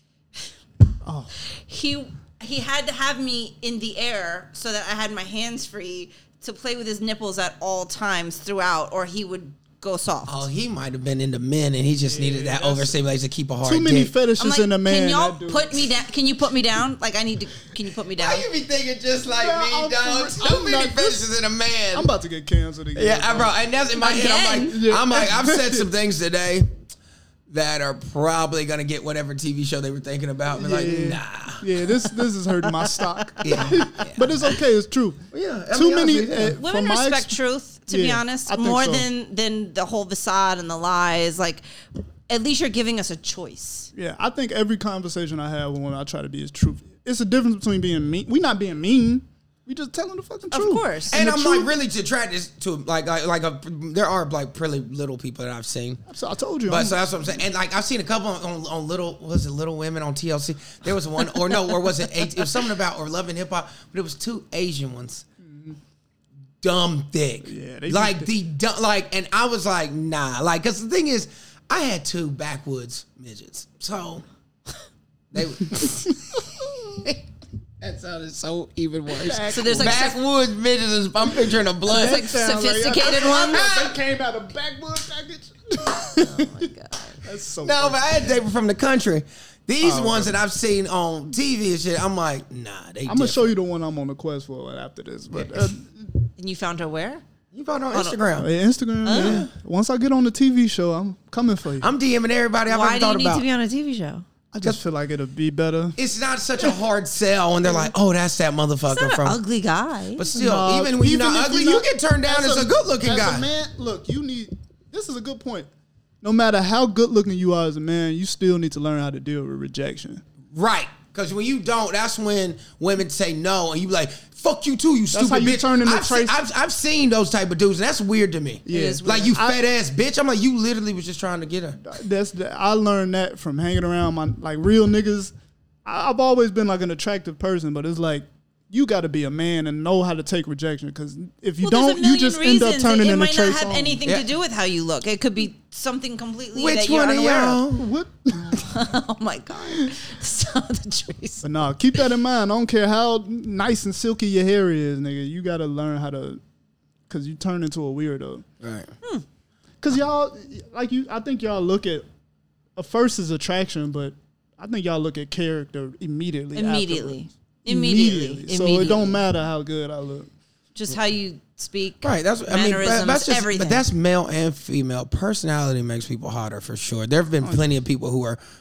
Oh. He he had to have me in the air so that I had my hands free to play with his nipples at all times throughout, or he would go soft. oh, he might have been into men, and he just needed that overstimulation to keep a hard Too many dick. fetishes I'm like, in a man. can y'all that dude. put me down? Can you put me down? Like, I need to. Can you put me down? Why you be thinking just like Bro, me, I'm dog? for- Too I'm many not- fetishes in a man. I'm about to get canceled again. Yeah, I- bro, and that's in my head. I'm like, Again? Yeah. I'm like, I've said some things today that are probably gonna get whatever TV show they were thinking about. But like, Yeah. nah. Yeah, this this is hurting my stock. Yeah, but it's okay. It's true. Yeah, I too mean, many. honestly, yeah. uh, from Women my respect ex- truth, to be Yeah, I honest, think more so. than than the whole facade and the lies. Like, at least you're giving us a choice. Yeah, I think every conversation I have with women, I try to be as truthful. It's a difference between being mean. We not being mean. We just telling the fucking Of truth. course. And the I'm truth- like really attracted to like like, like a, there are like pretty little people that I've seen. So I told you. But I'm- so that's what I'm saying. And like I've seen a couple on, on, on little was it Little Women on TLC. There was one or no or was it eight, it was something about or Love and Hip Hop, but it was two Asian ones. Dumb thick. Yeah, they like be the dumb, like and I was like nah like because the thing is I had two backwoods midgets so they. That sounded so even worse. So there's like soph- backwoods midgets. is- I'm picturing a blood. like sophisticated one. ones. They came out of backwood package. Oh my God. That's so. No, funny. but I had they were from the country. These Oh, ones that I've seen on TV and shit, I'm like, nah, they. I'm gonna show you the one I'm on the quest for after this. But uh, And you found her where? You found on Instagram. yeah, Instagram. Uh. yeah. Once I get on the TV show, I'm coming for you. I'm DMing everybody I've Why do ever you thought need about. to be on a TV show? I just feel like it'll be better. it's not such a hard sell when they're like, oh, that's that It's motherfucker not an from. ugly guy. but still, Uh, even when you're if not ugly, you get turned down as a, good looking as guy. A man, look, you need. This is a good point. No matter how good looking you are as a man, you still need to learn how to deal with rejection. Right. Because when you don't, that's when women say no, and you be like, "Fuck you too, you stupid how you bitch." turn into I've, se- Tracy. I've, I've seen those type of dudes, and that's weird to me. Yeah. is like you fat ass bitch. I'm like, you literally was just trying to get her. That's the, I learned that from hanging around my like real niggas. I, I've always been like an attractive person, but it's like you got to be a man and know how to take rejection because if you Well, there's a don't, you million just end up reasons. turning it into might Trey not have Songz. anything Yeah. to do with how you look. It could be something completely Which that you're one of unaware of. y'all? What? Oh my god! Stop the trees. But nah, keep that in mind. I don't care how nice and silky your hair is, nigga. You gotta learn how to, cause you turn into a weirdo. Right. Cause y'all, like you, I think y'all look at, uh, first is attraction, but I think y'all look at character immediately. Immediately. afterwards. Immediately. So Immediately. it don't matter how good I look. Just how you speak. Right. That's I mean, mannerisms, but that's just everything. but that's male and female. Personality makes people hotter for sure. There Oh, have been plenty of people who are